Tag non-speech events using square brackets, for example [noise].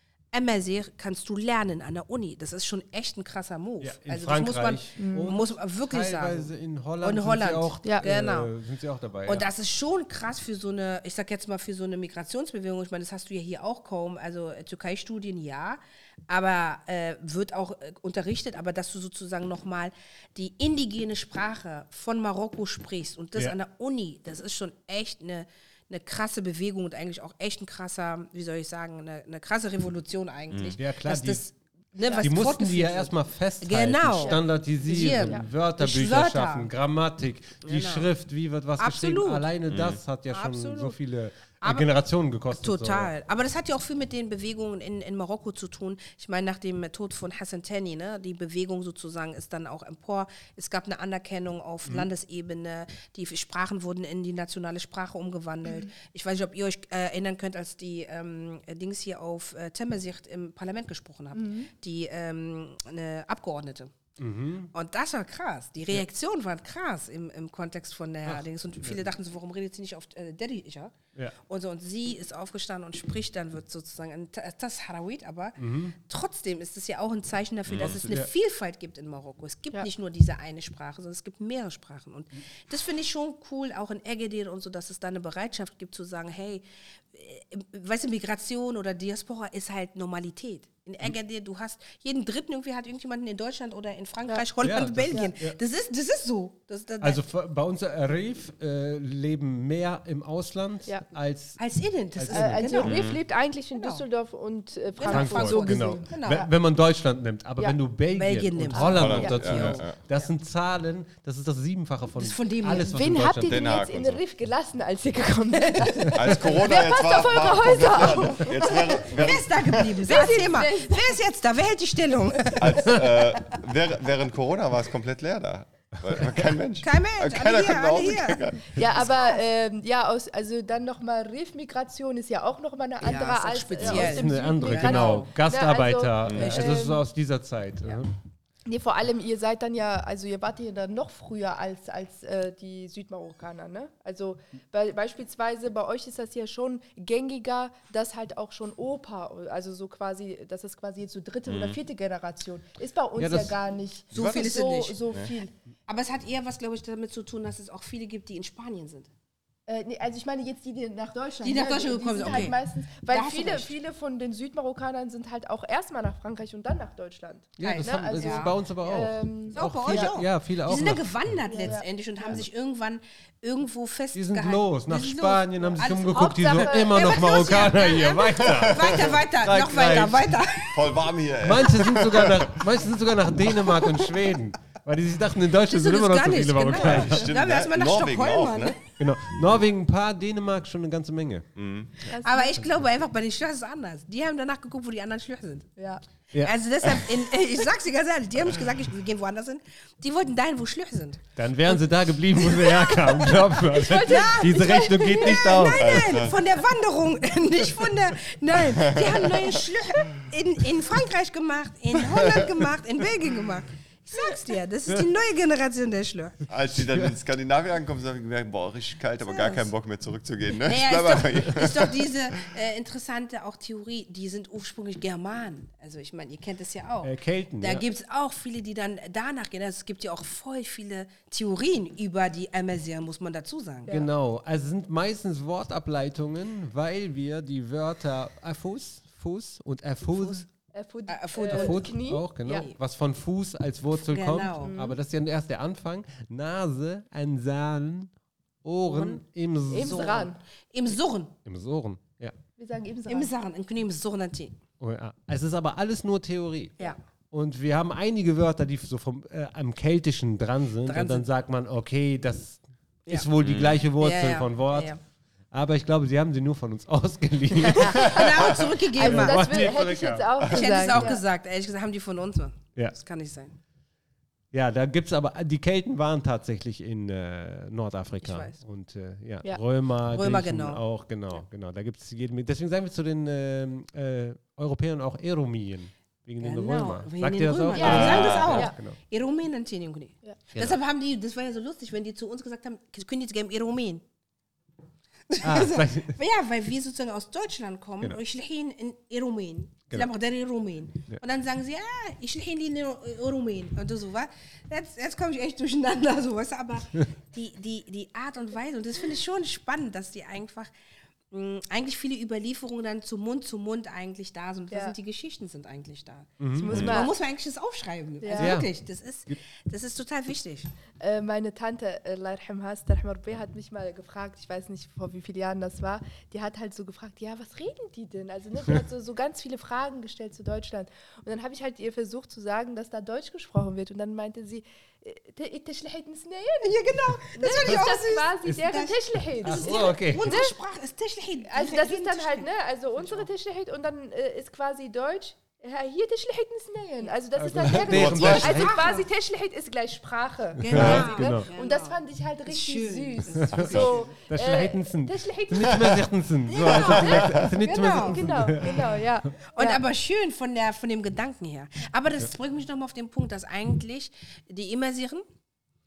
MSR E kannst du lernen an der Uni. Das ist schon echt ein krasser Move. Ja, in also Frankreich. das muss man, muss man wirklich Teilweise sagen. in Holland, Und Holland. Sind, sie auch, Ja. äh, Genau. sind sie auch dabei. Und ja. das ist schon krass für so eine, ich sag jetzt mal, für so eine Migrationsbewegung. Ich meine, das hast du ja hier auch kaum. Also äh, Türkei-Studien ja, aber äh, wird auch äh, unterrichtet, aber dass du sozusagen nochmal die indigene Sprache von Marokko sprichst und das Ja. an der Uni, das ist schon echt eine, eine krasse Bewegung und eigentlich auch echt ein krasser, wie soll ich sagen, eine, eine krasse Revolution eigentlich. Mhm. Ja, klar, Dass die- das, ne, was die mussten die ja fortgeführt wird. erstmal festhalten, Genau. standardisieren, Ja. Wörterbücher Wörter. schaffen, Grammatik, die Genau. Schrift, wie wird was geschrieben. Absolut. Alleine das hat ja schon Absolut. so viele äh, Aber- Generationen gekostet. Total. Aber das hat ja auch viel mit den Bewegungen in, in Marokko zu tun. Ich meine, nach dem Tod von Hassan Tani, ne, die Bewegung sozusagen ist dann auch empor. Es gab eine Anerkennung auf Landesebene. Die Sprachen wurden in die nationale Sprache umgewandelt. Ich weiß nicht, ob ihr euch äh, erinnern könnt, als die ähm, Dings hier auf äh, Temesicht im Parlament gesprochen habt. Die ähm, eine Abgeordnete. Mhm. Und das war krass. Die Reaktionen waren krass im, im Kontext von der Dings. Und viele dachten so, warum redet sie nicht auf äh, Daddy? Ja? Ja. Und, so, und sie ist aufgestanden und spricht dann, wird sozusagen ein Ta- Tasharawit, aber trotzdem ist es ja auch ein Zeichen dafür, dass es eine Mhm. Ja. Vielfalt gibt in Marokko. Es gibt Ja. nicht nur diese eine Sprache, sondern es gibt mehrere Sprachen. Und Mhm. das finde ich schon cool, auch in Egedir und so, dass es da eine Bereitschaft gibt zu sagen, hey, äh, weißt du, Migration oder Diaspora ist halt Normalität. In Hm. Egedir, du hast jeden Dritten irgendwie hat irgendjemanden in Deutschland oder in Frankreich, Ja, Holland, das ist- Belgien. ja. Das ist, das ist so. Das, das, Also f- bei uns äh, Arif äh, leben mehr im Ausland Ja. als als innen. Als Das ist innen. Also genau. Mhm. Riff lebt eigentlich in Genau. Düsseldorf und äh, Frankfurt, Frankfurt, so genau. gesehen. Genau. Wenn, wenn man Deutschland nimmt, aber Ja. wenn du Belgien, Belgien und nimmst. Holland Holland, noch dazu ja, nimmst, ja, ja. das sind Zahlen, das ist das Siebenfache von, Das ist von dem alles, hier. was in Wen habt ihr Deutschland Den denn jetzt Haag in und so. Riff gelassen, als ihr gekommen [laughs] seid? Als Corona jetzt war, auf eure war Häuser komplett leer. jetzt wäre, wäre Wer ist da geblieben? Wer, Erzähl mal. Wer ist jetzt da? Wer hält [laughs] die Stellung? als, äh, wäre, während Corona war es komplett leer da. Weil, war kein Mensch. Kein Mensch, Keiner kann alle hier, nach alle Hause hier. gegangen. ja, aber ähm, ja, aus, also dann nochmal Riff-Migration ist ja auch nochmal eine andere ist auch als speziell. Äh, aus Das ist dem eine andere, Süden. genau. Ne, Gastarbeiter, also, äh, also das ist aus dieser Zeit. mhm. Nee, vor allem, ihr seid dann ja, also ihr wart ja dann noch früher als, als äh, die Südmarokkaner, ne? Also bei, beispielsweise bei euch ist das ja schon gängiger, dass halt auch schon Opa, also so quasi, dass das quasi jetzt so dritte oder vierte Generation ist bei uns Ja, ja, das- gar nicht. So viel ist es so, nicht. So viel. Aber es hat eher was, glaube ich, damit zu tun, dass es auch viele gibt, die in Spanien sind. Äh, nee, also ich meine jetzt die, die nach Deutschland. Die nach Deutschland die, die gekommen sind sind, halt okay. meistens, weil Da hast du viele, recht. viele von den Südmarokkanern sind halt auch erstmal nach Frankreich und dann nach Deutschland. Ja, das, Ne, haben, das also- ist bei uns aber auch. Ähm, Ist auch bei viele, euch auch. Ja, viele die auch. sind Nach, da gewandert letztendlich und haben sich irgendwann irgendwo die festgehalten. sind los, nach Die sind Spanien haben sich Alles- umgeguckt, die sind Hauptsache- immer Ja, noch was los hier? Marokkaner Ja, hier, ja, weiter. Weiter, weiter, Zeig, noch weiter, zeig. weiter. Voll warm hier, ey. Manche sind sogar nach, manche sind sogar nach Dänemark und Schweden, weil die sich dachten, in Deutschland sind immer noch so viele Marokkaner. genau. Da haben wir erstmal nach ne? Norwegen Stockholm. auch, Mann. ne? Genau. Norwegen ein paar, Dänemark schon eine ganze Menge. das- Aber ich glaube einfach, bei den Schlössern ist es anders. Die haben danach geguckt, wo die anderen Schlösser sind. ja. Ja. Also deshalb, in, [laughs] ich sag's dir ganz ehrlich, die haben nicht gesagt, ich, wir gehen woanders hin. Die wollten dahin, wo Schlösser sind. Dann wären sie da geblieben, wo sie herkamen. Glaub mir. Diese Rechnung geht nicht Nein, auf. nein, nein, von der Wanderung, [laughs] nicht von der. Nein, die haben neue Schlösser in, in Frankreich gemacht, in Holland gemacht, in Belgien gemacht. Ich sag's dir, das ist die neue Generation der Schlösser. Als die dann in Skandinavien ankommen, haben wir gemerkt, boah, richtig kalt, aber gar Yes. keinen Bock mehr zurückzugehen. Ne? Ich bleib Naja, einfach ist, hier. doch, ist doch diese äh, interessante auch Theorie, die sind ursprünglich Germanen. Also ich meine, ihr kennt das ja auch. Äh, Kelten, Da ja. gibt's auch viele, die dann danach gehen. Also es gibt ja auch voll viele Theorien über die Amazir, muss man dazu sagen. Genau, also es sind meistens Wortableitungen, weil wir die Wörter äh, Fuß, Fuß und Fuß, Äh, Food, Äh, Food- äh, Fuß Knie. auch, genau, Ja. Mhm. was von Fuß als Wurzel Genau. kommt, aber das ist ja erst der Anfang. Nase, ein Sahn Ohren im Im Sohren. Sran. Im Surren. Im Sohren, ja. Wir sagen im Im Sran. Surren. Im Knie, im Surren. natürlich. Oh, ja. Es ist aber alles nur Theorie. Ja. Und wir haben einige Wörter, die so vom, äh, am Keltischen dran sind. Dran und dann sind. sagt man, okay, das Ja. ist wohl die gleiche Wurzel Ja, ja. von Wort. Ja, ja. Aber ich glaube, sie haben sie nur von uns [laughs] [laughs] ausgeliehen. Genau, zurückgegeben. Also das Warte, will, hätte ich Volker. jetzt auch gesagt. ich hätte es auch ja. gesagt. Ehrlich gesagt, haben die von uns. Mann. Ja. Das kann nicht sein. ja, da gibt es aber, die Kelten waren tatsächlich in äh, Nordafrika. Ich weiß. Und äh, ja, Ja. Römer, Römer, Griechen genau. auch, genau, genau. Da gibt es jeden. Deswegen sagen wir zu den ähm, äh, Europäern auch Eromien. Wegen den Genau, Römern. wegen Sagt den ihr das Römern. auch? Ja, wir sagen das auch. Ja, genau. Eromen und Tinium Knie. Ja. Deshalb haben die, das war ja so lustig, wenn die zu uns gesagt haben, können jetzt geben Eromen. Ah, [laughs] sag- Ja, weil wir sozusagen aus Deutschland kommen Genau. und ich lehne in Eromen. Genau. Genau. Eromen. Ja. Und dann sagen sie, ja, ich lehne in Eromen. Und so, was? Jetzt, jetzt komme ich echt durcheinander, [laughs] [laughs] sowas. Aber die, die, die Art und Weise, und das finde ich schon spannend, dass die einfach, mh, eigentlich viele Überlieferungen dann zu Mund zu Mund eigentlich da sind. Was Ja. sind die Geschichten sind eigentlich da. Ich muss Mhm. Man mal, muss eigentlich das aufschreiben. Ja. Also Mhm. Ja. wirklich, das ist, das ist total wichtig. äh, meine Tante, äh, Allah yarhamha, Sister Ahmar B., hat mich mal gefragt, ich weiß nicht, vor wie vielen Jahren das war, die hat halt so gefragt, ja, was reden die denn? Also ne, die hat so, so ganz viele Fragen gestellt zu Deutschland. Und dann habe ich halt ihr versucht zu sagen, dass da Deutsch gesprochen wird. Und dann meinte sie, äh, der Tischlehit ist näher. Ja, genau. Ne? Das fand ich auch das süß. quasi Ist deren das- Tischlehit. Ach so, Oh, okay. Unsere Sprache ist Tischlehid. Also das ist dann halt, ne, also unsere Tischlehit und dann äh, ist quasi Deutsch, ja, hier Tischlehit ist näher. Also das ist dann deren deren Tischlehit. Also quasi Tischlehit ist gleich Sprache. Genau. Ja, genau. genau. ne? Und das fand ich halt richtig schön. süß. Das ist so, Das äh, Schlechtensen. das [laughs] Schlechtensen. Nicht mehr Sichtensen. So, also vielleicht- also nicht mehr Genau. Sichtensen. Genau, genau, ja. [laughs] Und ja. aber schön von, der, von dem Gedanken her. Aber das bringt mich nochmal auf den Punkt, dass eigentlich die Immersieren